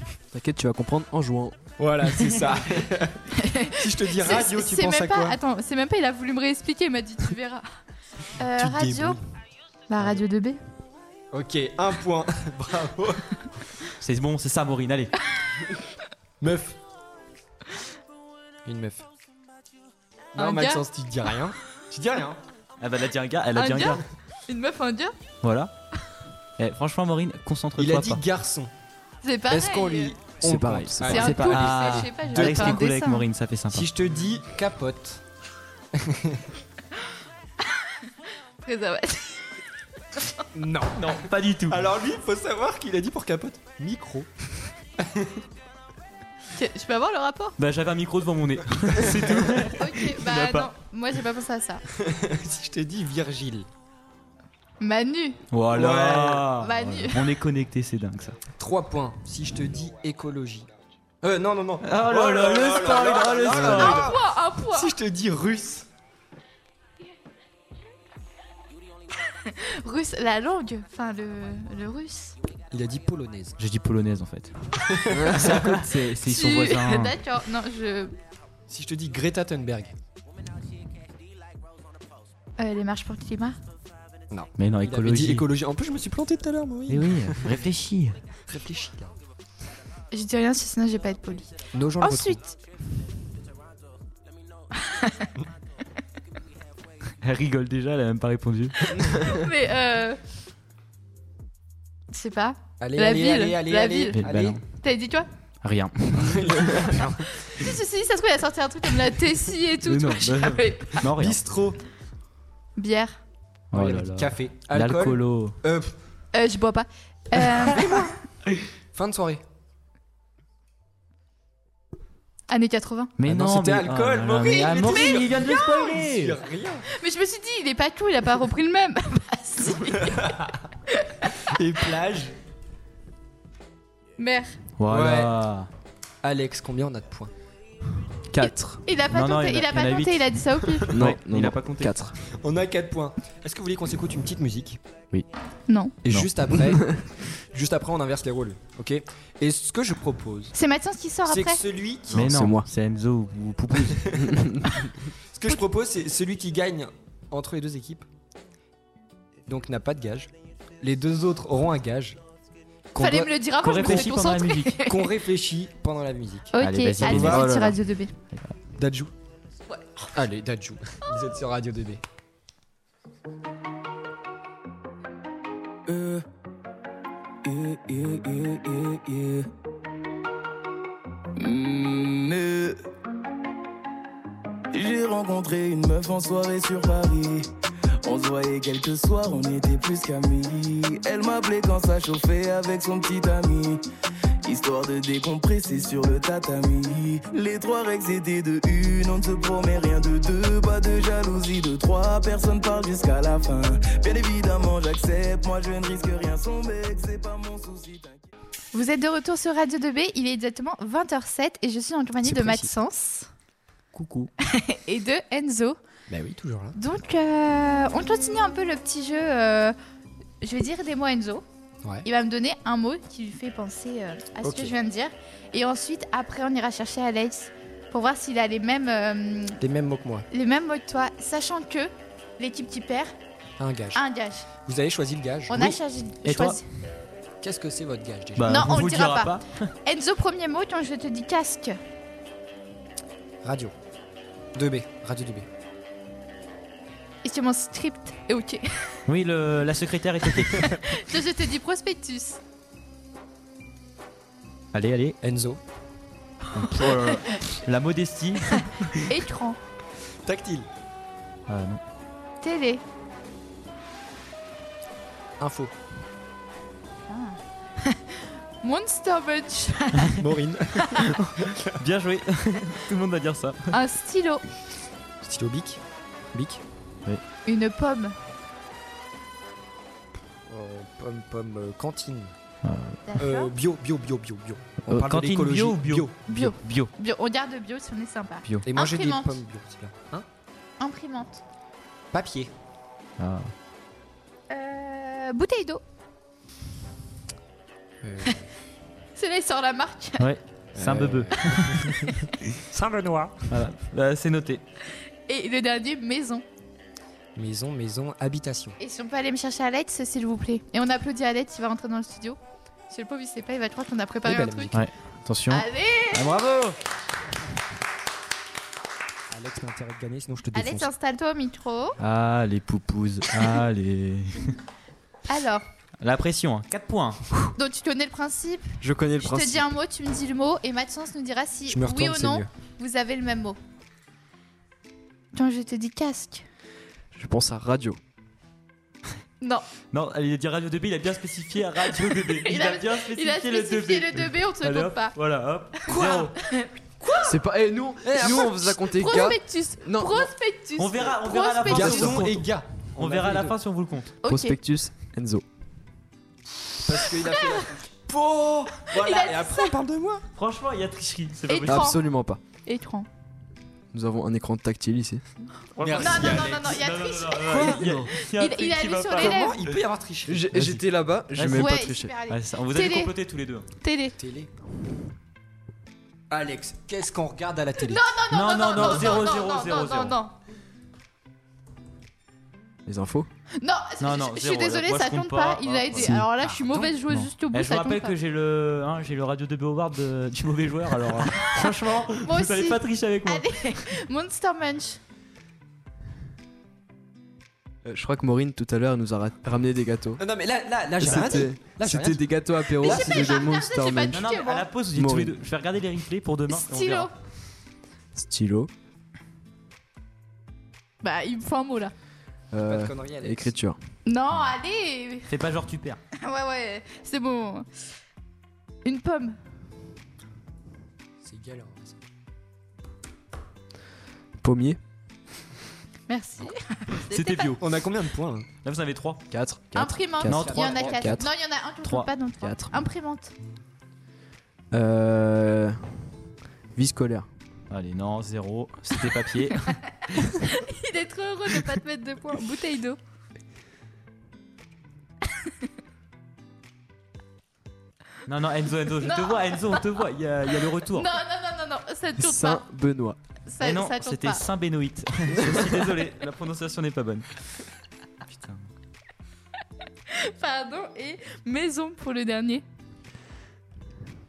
T'inquiète, tu vas comprendre en jouant. Voilà, c'est ça. si je te dis C'est- radio, tu c'est penses même à pas- quoi Attends, c'est même pas, il a voulu me réexpliquer, il m'a dit tu verras. Euh, Tu te radio La radio 2B Ok, un point. Bravo. C'est bon, c'est ça, Maureen, allez. Meuf. Une meuf. Non, Un gars Maxence, tu dis rien. Tu dis rien. Ah bah, elle a dit un gars, elle a Un dit un gars gars. Une meuf en dieu Voilà. Eh, franchement, Maureen, concentre-toi Il a pas. dit garçon. C'est pareil. Est-ce qu'on lui. on C'est pareil. compte c'est Allez. C'est Ah, un c'est couple, pas- c'est- Ah, je sais pas, je Alex pas qui un est cool avec dessin. Maureen, ça fait sympa. Si je te dis capote, Préservatif. non, non. Pas du tout. Alors lui, faut savoir qu'il a dit pour capote micro. Ok, Je peux avoir le rapport Bah, j'avais un micro devant mon nez. c'est tout. Ok, l'as bah pas. non, moi j'ai pas pensé à ça. si je te dis Virgile, Manu Voilà. Ouais. Manu. On est connectés, c'est dingue ça. 3 points. Si je te dis écologie, euh non non non. Oh là là, le spoil, oh le spoil. Un point, un point Si je te dis russe, Russe, la langue, enfin le, le russe. il a dit polonaise. J'ai dit polonaise en fait. c'est à côté, c'est- c'est- ils sont Tu- voisins. D'accord, non, je. Si je te dis Greta Thunberg, Euh, les marches pour le climat Mais non, il avait dit écologie. écologie. Eh En plus, je me suis planté tout à l'heure, moi. Mais oui, réfléchis. Réfléchis là. Je dis rien, sinon je vais pas être poli. Nos gens le Ensuite, Elle rigole déjà, elle a même pas répondu. mais euh. Je sais pas. retrouvent. Allez, La allez, ville, allez, allez, la allez, ville. Mais bah allez. non. T'as dit quoi Rien. Si, si, si, ça se trouve, il a sorti un truc comme la Tessie et tout. Mais tu non, vois, je bah non. savais pas. Non, rien. Bistrot, Bière. Il Oh là avait dit là. café, alcool, L'alcoolo. Euh, pff, Euh, je bois pas. Euh, fin de soirée. années 80. Mais Ah non, non, c'était mais- alcool, oh là là, Maureen, mais- ah, mais Maureen, t'es il vient de le Il y spoiler. a rien. Mais je me suis dit, il est pas cool, il a pas repris le même. Bah, si. Et plage. Mère. Voilà. Alex, combien on a de points 4. Il a pas Non, non, compté, il y en il a- a pas il y en a compté, huit. il a dit ça au pif. Non, Ouais, il a pas compté. 4. On a 4 points. Est-ce que vous voulez qu'on s'écoute une petite musique Oui. Non. Et Non. juste après, juste après, on inverse les rôles, ok Et ce que je propose, C'est Mathias qui sort c'est que après. celui qui, Mais Non, non, c'est moi. C'est Enzo ou Poupou. ce que je propose, c'est celui qui gagne entre les deux équipes, donc n'a pas de gage. Les deux autres auront un gage qu'on Fallait doit- me le dire avant, qu'on je me Oh. suis réfléchit pendant la concentré. musique. qu'on réfléchit pendant la musique. Ok, Allez, allez, vas-y, allez, vas-y. Oh c'est sur Radio 2B. Dadju. Allez, Dadju. Vous êtes sur Radio DB. Uh, yeah, yeah, yeah, yeah, yeah. euh. Mm, euh. J'ai rencontré une meuf en soirée sur Paris. On se voyait quelques soirs, on était plus qu'amis. Elle m'appelait quand ça chauffait avec son petit ami. Histoire de décompresser sur le tatami. Les trois règles étaient de une, on ne se promet rien de deux. Pas de jalousie de trois, personne parle jusqu'à la fin. Bien évidemment, j'accepte, moi je ne risque rien. Son mec, c'est pas mon souci, t'inquiète. Vous êtes de retour sur Radio 2B, il est exactement 20h07 et je suis en compagnie C'est de précis. Maxence Coucou. et de Enzo. Bah oui, toujours là. Donc, euh, on continue un peu le petit jeu. euh, je vais dire des mots à Enzo. Ouais. Il va me donner un mot qui lui fait penser euh, à ce Ok. que je viens de dire. Et ensuite, après, on ira chercher Alex pour voir s'il a les mêmes, euh, Les mêmes mots que moi. les mêmes mots que toi, sachant que l'équipe qui perd Un gage. a un gage. Vous avez choisi le gage. Ah. On a Oui. choisi. Et toi choisi- Qu'est-ce que c'est votre gage déjà Bah, Non, vous on vous le le dira dira pas. Enzo, premier mot, quand je te dis casque. Radio. 2B. Radio 2B. Et c'est mon script. Et ok. Oui, le- la secrétaire est têtée. je je te dis prospectus. allez, allez. Enzo. Oh là là. La modestie. Écran. Tactile. Ah, non. Télé. Info. Monster Bunch. Maureen. Bien joué. Tout le monde va dire ça. Un stylo. Stylo Bic. Bic. Une pomme. Euh, pomme, pomme, euh, cantine. Euh, D'accord. bio, bio, bio, bio, bio. Euh, de cantine l'écologie. bio ou bio Bio. Bio. Bio. On garde bio si on est sympa. Et manger des Imprimante. pommes bio, c'est bien. Hein Imprimante. Papier. Ah. Euh, bouteille d'eau. Euh, Celui-là, il sort la marque. Ouais. C'est un Euh, bebeu. Saint-Benoît. Voilà. Bah, c'est noté. Et le dernier, maison. Maison, maison, habitation. Et si on peut aller me chercher Alex, s'il vous plaît. Et on applaudit Alex, il va rentrer dans le studio. Si le pauvre, il sait pas, il va croire qu'on a préparé Oui, bah, un la truc. musique. Attention. Allez, Ah, bravo Alex, t'as intérêt de gagner, sinon je te défonce. Alex, installe-toi au micro. Ah, les poupouzes. Ah, les... Alors, La pression, 4 points. donc tu connais le principe. Je connais le Je te principe. dis un mot, tu me dis le mot, et Maxence nous dira si je me oui retourne, ou c'est non mieux. Vous avez le même mot. Quand je te dis casque. Je pense à radio. Non, Non, il a dit Radio 2B, il a bien spécifié à Radio 2B. Il Il, a- a, bien spécifié, il a spécifié le le 2B. 2B, on ne se Allez, compte hop, pas. Voilà, hop. Zéro. C'est pas. Eh, nous, nous, on vous a compté 4. Prospectus. Non. Prospectus. On verra- on verra à la fin. Prospectus. Garçon et gars. On, a verra fait à la les fin si on vous le compte. Ok. Prospectus Enzo. Parce qu'il a fait la Po Il a Voilà, dit et après on parle de moi Franchement, il y a tricherie. C'est Et pas possible. Écran. Absolument pas. Écran. Nous avons un écran tactile ici. Non, non, non, non, non, il y a triche. tricherie. Il, y a un Il- truc il a qui allé va sur pas. les lèvres. Comment il peut y avoir triché J'ai- Vas-y. J'étais là-bas, j'ai Vas-y. même pas Ouais, triché. super, allez. Ouais, ça, on vous avez Télé. comploté tous les deux. Télé. Télé. Alex, qu'est-ce qu'on regarde à la télé Non, non, non, 0, Oh, non, 0, non, 0, non, non, 0. non. Les infos Non, Non, je- non, je- je suis zéro, désolée, moi, je ça compte compte pas. pas. Il a aidé. Si. Alors là, je suis mauvaise joueuse Non. juste au bout, Eh, je vous ça compte rappelle pas. que j'ai le, hein, j'ai le Radio 2B Award de- du mauvais joueur, alors euh, franchement, Moi vous n'allez aussi. pas tricher avec moi. Allez, Monster Munch. Euh, Je crois que Maureen tout à l'heure elle nous a ra- ramené des gâteaux. Non, non, mais là, là, là j'ai Ah, rien dit. C'était Là, j'ai rien c'était dit. des gâteaux apéro, Mais j'ai pas- c'était j'ai des regardé, j'ai Monster pas Man. dit. Non, non, mais à la pause, vous dites tous les Maureen. deux. Je vais regarder les replays pour demain. et on Stylo. verra. Stylo, Bah, il me faut un mot là. Pas de euh, conneries, Alex. écriture. Non, Ah. allez. Fais pas genre tu perds. Ouais, ouais, c'est bon. Une pomme. C'est galère. hein, ça. Pommier, Merci. C'était pas- bio. On a combien de points hein là Là, vous en avez 3. 4, 4. Imprimante. quatre, Non, il y trois, en a trois, quatre. quatre. Non, il y en a un qu'on trouve Trois, pas dans le trois. quatre. Imprimante. Euh, vie scolaire. Allez, non, zéro. C'était papier. Il est trop heureux de pas te mettre de points. Bouteille d'eau. non, non, Enzo, Enzo, je te Non. vois, Enzo, on te voit. Il y, a il y a le Non, retour. non, non, non, non, ça tourne pas. Saint-Benoît. Ça, Eh non, ça tourne c'était pas. Saint-Bénoït. je suis désolé, la prononciation n'est pas bonne. Pardon, et maison pour le dernier.